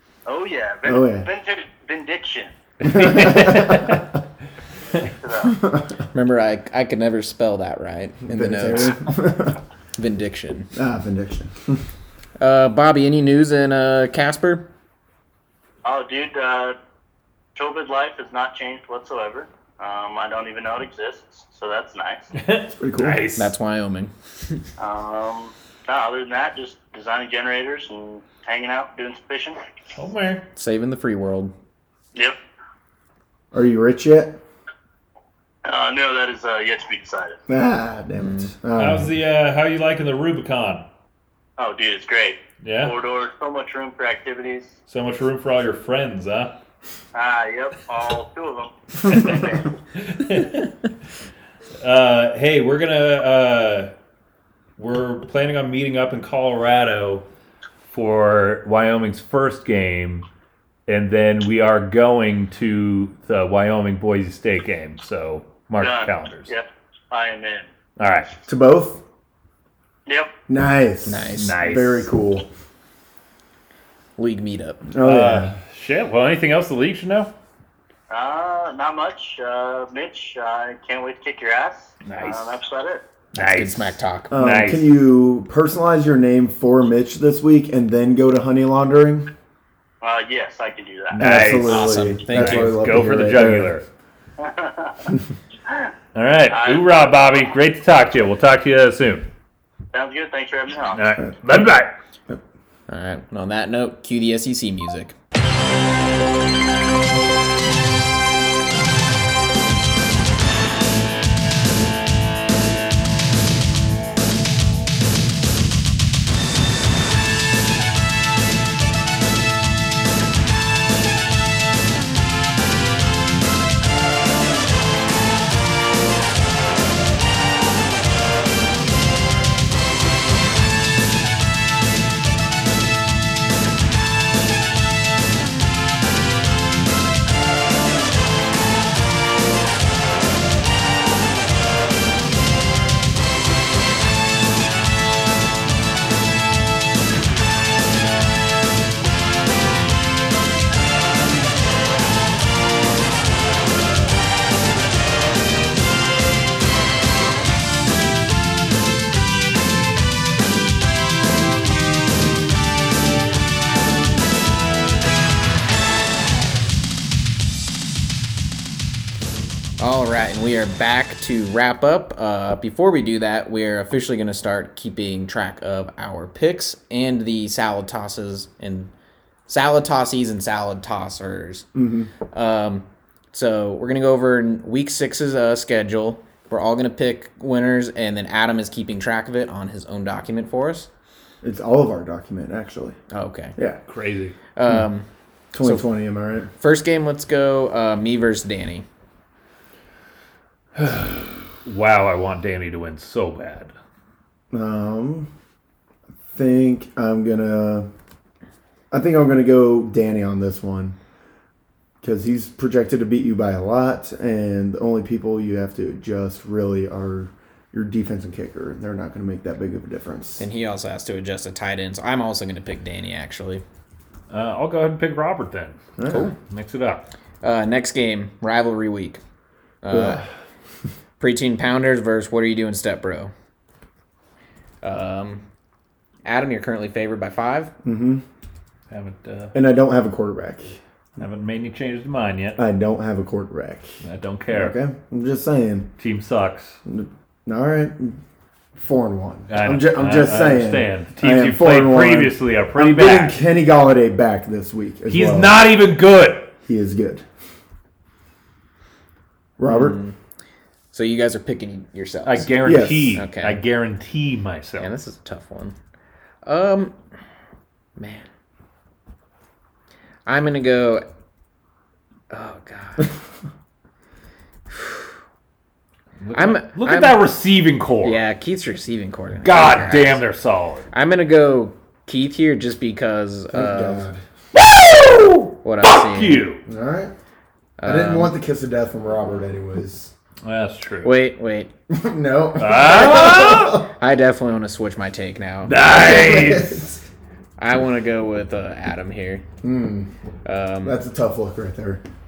Oh yeah. Vin- Oh, yeah. Vin- Vindiction. Remember, I I could never spell that right in the notes. Vinatieri? Vindiction. ah, Vindiction. Uh, Bobby, any news in uh, Casper? Oh, dude, uh, COVID life has not changed whatsoever. Um, I don't even know it exists, so that's nice. Pretty cool. That's Wyoming. Um, no, other than that, just designing generators and hanging out, doing some fishing. Oh man. Saving the free world. Yep. Are you rich yet? Uh, no, that is uh, yet to be decided. Ah, damn it. Um, How's the uh, how you liking the Rubicon? Oh, dude, it's great. Yeah. Four doors, so much room for activities. So much room for all your friends, huh? Ah, yep, all two of them. Uh, hey, we're gonna uh, we're planning on meeting up in Colorado for Wyoming's first game, and then we are going to the Wyoming Boise State game. So mark your Done. calendars. Yep, I am in. All right. to both? Yep. Nice. Nice. Nice. Very cool. League meetup. Oh, yeah. Uh, shit. Well, anything else the league should know? Uh, not much. Uh, Mitch, I can't wait to kick your ass. Nice. Uh, that's about it. Good smack talk. Um, nice. Can you personalize your name for Mitch this week and then go to honey laundering? Uh, yes, I can do that. Nice. Absolutely. Awesome. Thank That's you. what I love to Go hear for the right jugular. All right. Hoorah, Bobby. Great to talk to you. We'll talk to you soon. Sounds good. Thanks for having me on. All right. Bye bye. All right. and on that note, cue the SEC music. All right, and we are back to wrap up. Uh, before we do that, we're officially going to start keeping track of our picks and the salad tosses and salad tossies and salad tossers. Um, so we're going to go over n- week six's uh, schedule. We're all going to pick winners, and then Adam is keeping track of it on his own document for us. Oh, there. It's all of our document, actually. Okay. Yeah. Crazy. Um, 2020, am I right? first game, let's go uh, me versus Danny. Wow, I want Danny to win so bad. Um, I think I'm gonna. I think I'm gonna go Danny on this one because he's projected to beat you by a lot, and the only people you have to adjust really are your defense and kicker. They're not gonna make that big of a difference. And he also has to adjust a tight end, so I'm also going to pick Danny, actually. Uh, I'll go ahead and pick Robert then. Cool. Mix it up. Uh, next game, rivalry week. Uh, preteen Pounders versus What Are You Doing, Step Bro? Um, Adam, you're currently favored by five. Haven't uh, And I don't have a quarterback. haven't made any changes to mine yet. I don't have a quarterback. I don't care. Okay, I'm just saying. Team sucks. All right, four and one. I I'm, ju- I- I'm just I saying. Understand. I Teams am you four played and one. previously are pretty I'm bringing bad. Kenny Galladay back this week. as He's well. not even good. He is good. Robert, So you guys are picking yourselves. I guarantee. Yes. Okay. I guarantee myself. Man, this is a tough one. Um, man, I'm gonna go. Oh God. Look I'm- at, look I'm- at that receiving core. Yeah, Keith's receiving core. God damn, they're solid. I'm gonna go Keith here just because Oh, of God. what I'm Fuck seeing. you. All right. I didn't want the kiss of death from Robert, anyways. That's true. Wait, wait. no. Ah! I definitely want to switch my take now. Nice. I want to go with uh, Adam here. Um, That's a tough look right there.